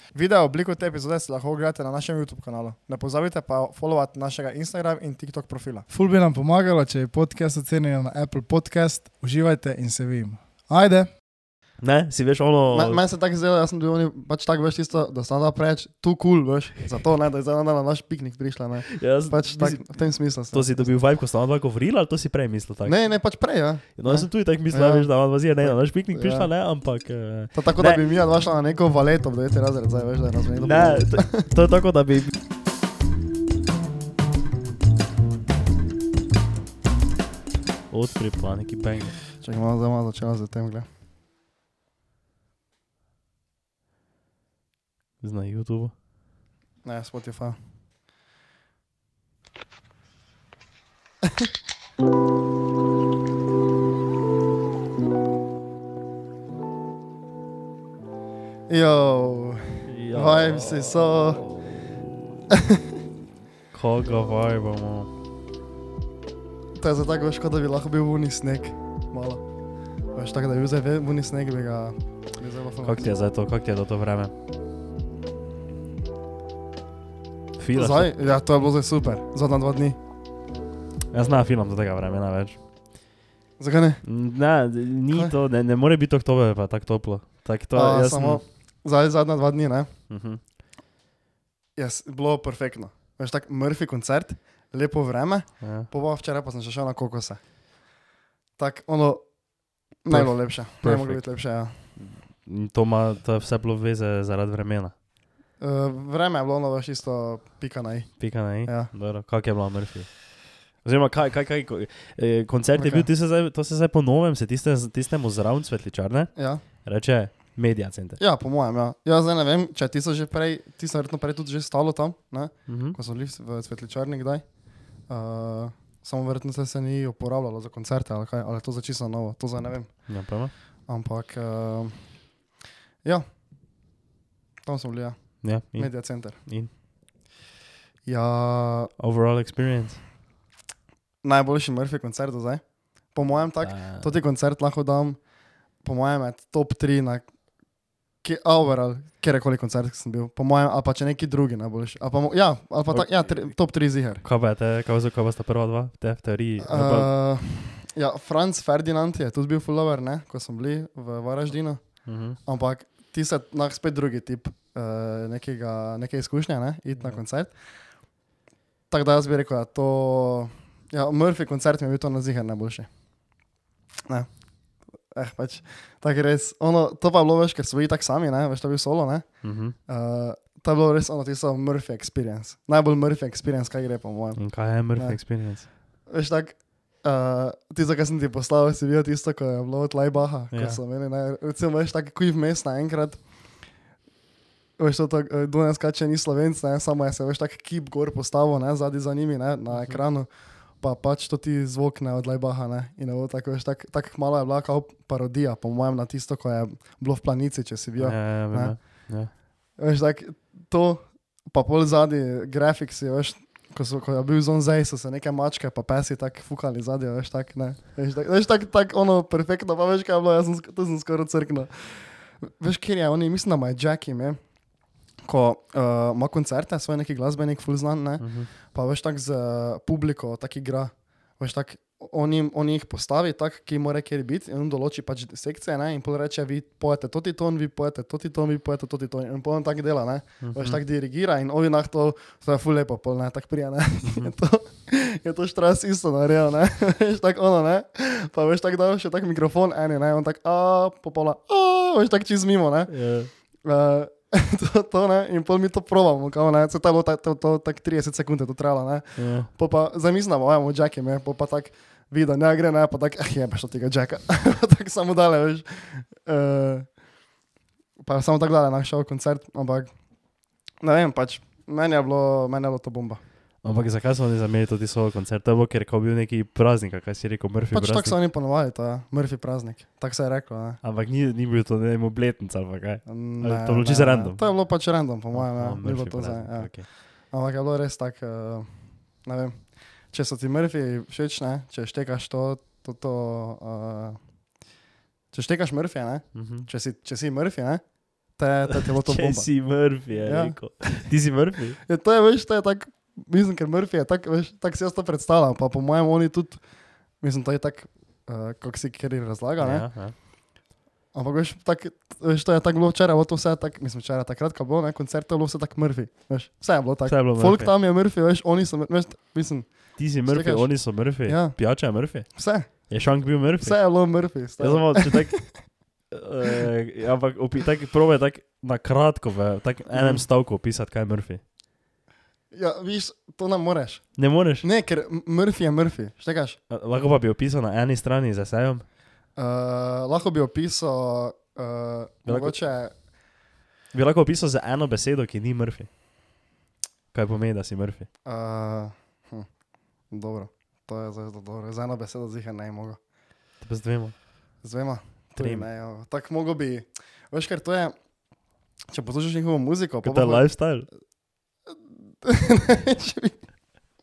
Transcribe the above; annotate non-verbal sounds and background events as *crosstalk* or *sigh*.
Video obliko te epizode si lahko ogledate na našem YouTube kanalu. Ne pozabite pa followati našega Instagram in TikTok profila. Ful bi nam pomagalo, če je podcast ocenjen na Apple Podcast. Uživajte in se vidimo. Ajde! Ne, si veš ono. Me- Meni se tako zdelo, jaz sem bil oni pač tako veš tisto, da sem da preveč tu kul, cool, veš, zato ne, da je zdaj na naš piknik prišla, ne. jaz, Pač tak, nisi- v tem smislu. sem. To si dobil vibe, ko ona dva govorila, ali to si prej mislil tako? Ne, ne, pač prej, ja. No, jaz sem tudi tako mislil, Ja. ja. veš, da ona vazija ne na naš piknik Ja. prišla, ne, ampak. eh, To tako, da Ne. bi mi dva šla na neko valeto v 9. razred, zdaj veš, da je nas nekdo. Ne, to, to je tako, da bi. Odpri pa neki bang. Čakaj, malo zdaj malo začela z tem, gled. Na YouTubu. Ne, Spotify. *laughs* Jo, vibesi so. *laughs* Koga vibamo? to je za tako, veš, kot da bi lahko bil vuni sneg. Malo. Veš, tako da bi bil zdaj vuni sneg, bi ga... Kako ti je zdaj to, kako ti je do to vreme? Filaš? Zdaj, ja, to je bilo zdaj super, zadnja dva dni. Jaz znam film do tega vremena več. Zakaj ne? Ne, ni Kaj? to, ne, ne more biti oktober pa tako toplo. Tak to, A, jaz samo, zdaj zadnja dva dni, ne? Sem, uh -huh. Je s- bilo perfektno. Veš, tak Murphy koncert, lepo vreme, ja. po pa včeraj pa sem še šel na kokose. Tako, ono, naj bilo lepše, naj moglo Perfect. biti lepše, ja. To, ima, vse bilo veze zaradi vremena. Uh, vreme je bilo ono, veš, isto pika na i. Pika na i. Ja. Dobro, kak je bila Murphy? Oziroma, kaj, kaj, kaj, eh, koncert je Okej. bil, se zdaj, to se zdaj po novem, se tiste, tistemu zraven svetličarne, Ja. reče Media Center. ja, po mojem, ja. Ja, zdaj ne vem, če ti so že prej, ti so verjetno prej tudi že stalo tam, ne? Uh -huh. ko so bili v svetličarni kdaj. Uh, samo verjetno se, se ni uporabljalo za koncerte ali kaj, ali je to za čisto novo, to zdaj ne vem. Ja, pa Ampak, uh, ja, tam smo bili, ja, ja, in, Media Center. in Ja, overall experience. najboljši Murphy koncert do zdaj. Po mojem, tak, Da. to ti koncert lahko dam, po mojem, med top 3 na ki, overall, kjerkoli koncert ki sem bil. Po mojem, ali pa če neki drugi najboljši. Pa, mo- ja, ali pa tak, ja, tri, top 3 ziger. Kaj pa te, kaj, so- kaj sta prva dva, te v teoriji? Uh, ja, Franz Ferdinand je tudi bil follower, ne, ko smo bili v Varaždinu. Mhm. Ampak ti nah, spet drugi tip uh, nekega, neke izkušnje, ne, iti na koncert. Tako da jaz bi rekel, da to, ja, Murphy koncert mi je bil to na ziger najboljši. Ne. Eh, pač, tako res, ono, to pa je bilo več, ker so bili tako sami, ne, veš, to je bil solo, ne. Mhm. Uh, to je bilo res ono, tisto Murphy experience. Najbolj Murphy experience, kaj gre po mojem. In kaj je Murphy Ne. experience? Veš, tako, uh, ti, za kaj sem ti poslal, si videl tisto, ko je bilo od Lajbaha, ja. Ja. ko so imeli, ne, recimo, veš, tako kuj vmes naenkrat. Veš, to tako, Dunes kače ni slovenc, ne, samo je se, veš, tako kip gor postavil, ne, zadnji za njimi, ne, na ekranu. Pa pač to ti zvok ne od Lajbaha, ne, in je bilo tako, veš, tako tak malo je bila kao parodija, po mojem, na tisto, ko je bilo v planici, če si bil. Ja, ja, ne. ja. ja. Veš, tak, to, pa pol zadnji grafiki, veš, ko, so, ko je bil zon zdaj, so se neke mačke, pa pesi tako fukali zadnji, veš, tak, ne. Veš, tak, veš, tak, tak ono, perfektno, pa veš, kaj je bilo, jaz sem, to sem skoraj crknil. Veš, kjer je, oni, mislim, da ima Jackie, ne, ko uh, ima koncerte, svoj neki glasbenik, full znan, ne, Mhm. pa veš, tak z uh, publiko, tak igra, veš, tak, on, jim, on jih postavi tak, ki mora kjer biti in on določi pač sekcije, ne, in pol reče, vi pojete toti ton, vi pojete toti ton, vi pojete toti ton, in pol on tak dela, ne, veš, tak dirigira in ovi nah to, to je ful lepo, pol ne, tak prija, ne, *laughs* je to, je to štras isto naredil, ne, *laughs* veš, tak ono, ne, pa veš, tak dal še tak mikrofon, eni, ne, on tak, a, popola, a, veš, tak čez mimo, ne, Ja. Uh, *laughs* to, to ne, in pol mi to probamo, kao ne, se ta bo ta, to, to, tak 30 sekund je to trajalo, ne. Ja. Po pa zamislimo, ajmo, Jackie, me, po pa tak vidi, ne gre, ne, pa tak, ah, jebeš od tega Jacka, *laughs* tako samo dale, veš. Uh, pa samo tako dale, našel koncert, ampak, ne vem, pač, meni je bilo, meni je bilo to bomba. Ampak zakaj so oni zamenjali tudi svoj koncert? To je bilo, ker je bil neki praznik, kaj si rekel, Murphy Pač tako praznik. so oni ponovali, to je Murphy praznik, tako se je reklo, ne. Ampak ni, ni bil to, ne vem, obletnica ali kaj. Ne, to je bilo ne, čisto ne. random? To je bilo pač random, po mojem, ja. A, Ni bilo to zdaj, ja. okej. Ampak je bilo res tako, uh, ne vem. Če so ti Murphy všeč, ne, če štekaš to, to, to uh, če štekaš Murphy, ne, Mhm. če si, če si Murphy, ne, te, te, te bo to *laughs* Če bomba. si Murphy, Ja. rekel. Ti si Murphy? *laughs* Ja, to je, veš, to je tako, mislim, ker Murphy je tako, veš, tako si jaz to predstavljam, pa po mojem oni tudi, mislim, to je tako, uh, kako si kjer razlaga, ne? Ja, ja. Ampak veš, tak, veš, to je tako bilo včeraj, bilo to vse tako, mislim, včeraj takrat, ko bilo, ne, koncert, je bilo vse tako Murphy, veš, vse je bilo tako. Bilo Folk Murphy. tam je Murphy, veš, oni so, veš, mislim, Ti si Murphy, Čakaš. oni so Murphy. Ja. Pijača je Murphy. vse, Je šank bil Murphy. vse je bilo. Jaz stari. samo, če tak, uh, ampak opi, tak, probe tak na kratko, v tak enem Mhm. stavku opisati, kaj je Murphy. Ja, viš, to ne moreš. Ne moreš? Ne, ker M- Murphy je Murphy, štekaš. A, Lahko pa bi opisal na eni strani z esejem. Uh, lahko bi opisal, uh, Bi lahko- mogoče, Bi lahko opisal z eno besedo, ki ni Murphy. Kaj pomeni, da si Murphy? uh, hm, dobro, to je zelo dobro, z eno besedo zihar ne pa z dvema. Z dvema, tako mogo bi, veš, ker to je, če poslušaš njihovo muziko, Kaj to je pa lifestyle? ne če bi,